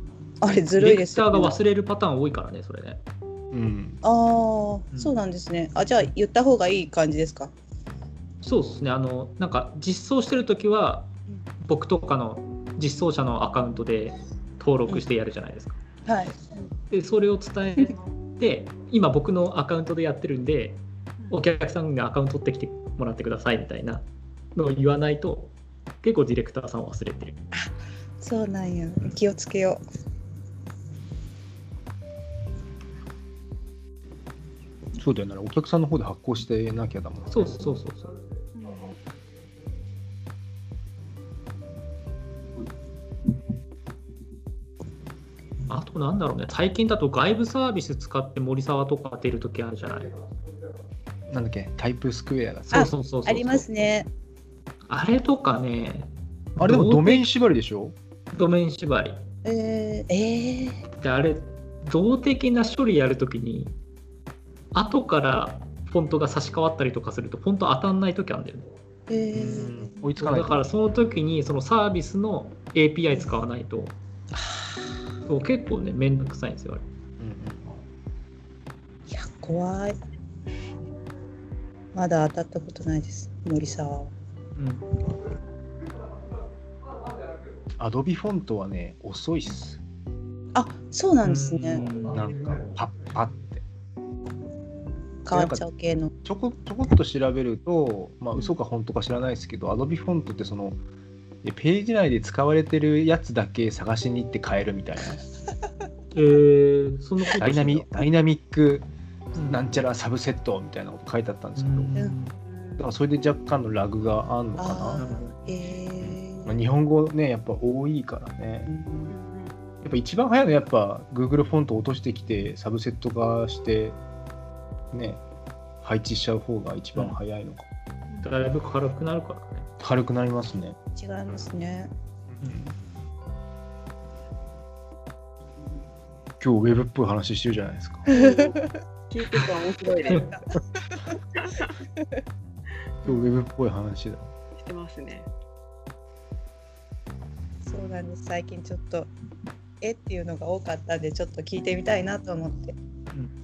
あれずるいですディレクターがね忘れるパターン多いからね、それね。うん。ああ、そうなんですね。あじゃあ言った方がいい感じですか？そうですね。あの、なんか実装してるときは、僕とかの実装者のアカウントで登録してやるじゃないですか。はいで、それを伝えて、今僕のアカウントでやってるんで、お客さんがアカウント取ってきてもらってくださいみたいなのを言わないと、結構ディレクターさんは忘れてる。そうなんや気をつけよそうだよね。お客さんの方で発行してなきゃだもんね。そうそうそうそう。あとなんだろうね、最近だと外部サービス使って森沢とか出るときあるじゃない。なんだっけ、タイプスクエアだ。そうそうそうそう。うありますね。あれとかね、あれでもドメイン縛りでしょ？ドメイン縛り。えー、えー、で、あれ、動的な処理やるときに、後からフォントが差し替わったりとかすると、フォント当たんないときあるんだよね。えー、追いつかないと。だからその時にそのサービスの API 使わないと、そう結構ね、めんどくさいんですよ、あれ。うんいや怖いまだ当たったことないです森沢はうんアドビフォントはね、遅いっす。あそうなんですねなんか、パッパって。変わっちゃう系のちょこちょこっと調べると、まあ、嘘か本当か知らないですけど、アドビフォントってその、えページ内で使われてるやつだけ探しに行って変えるみたいな。えー、そんなことダイナミダイナミックうんなんちゃらサブセットみたいなこと書いてあったんですけど、うんだからそれで若干のラグがあるのかあな。えーまあ、日本語ね、やっぱ多いからね。やっぱ一番早いのはやっぱ Google フォント落としてきてサブセット化してね配置しちゃう方が一番早いのか、だいぶ軽くなるからね。軽くなりますね、違いますね。今日ウェブっぽい話してるじゃないですか。聞いてて面白いです。今日ウェブっぽい話だ。してますね。そうなんです。最近ちょっとえ？っていうのが多かったんでちょっと聞いてみたいなと思って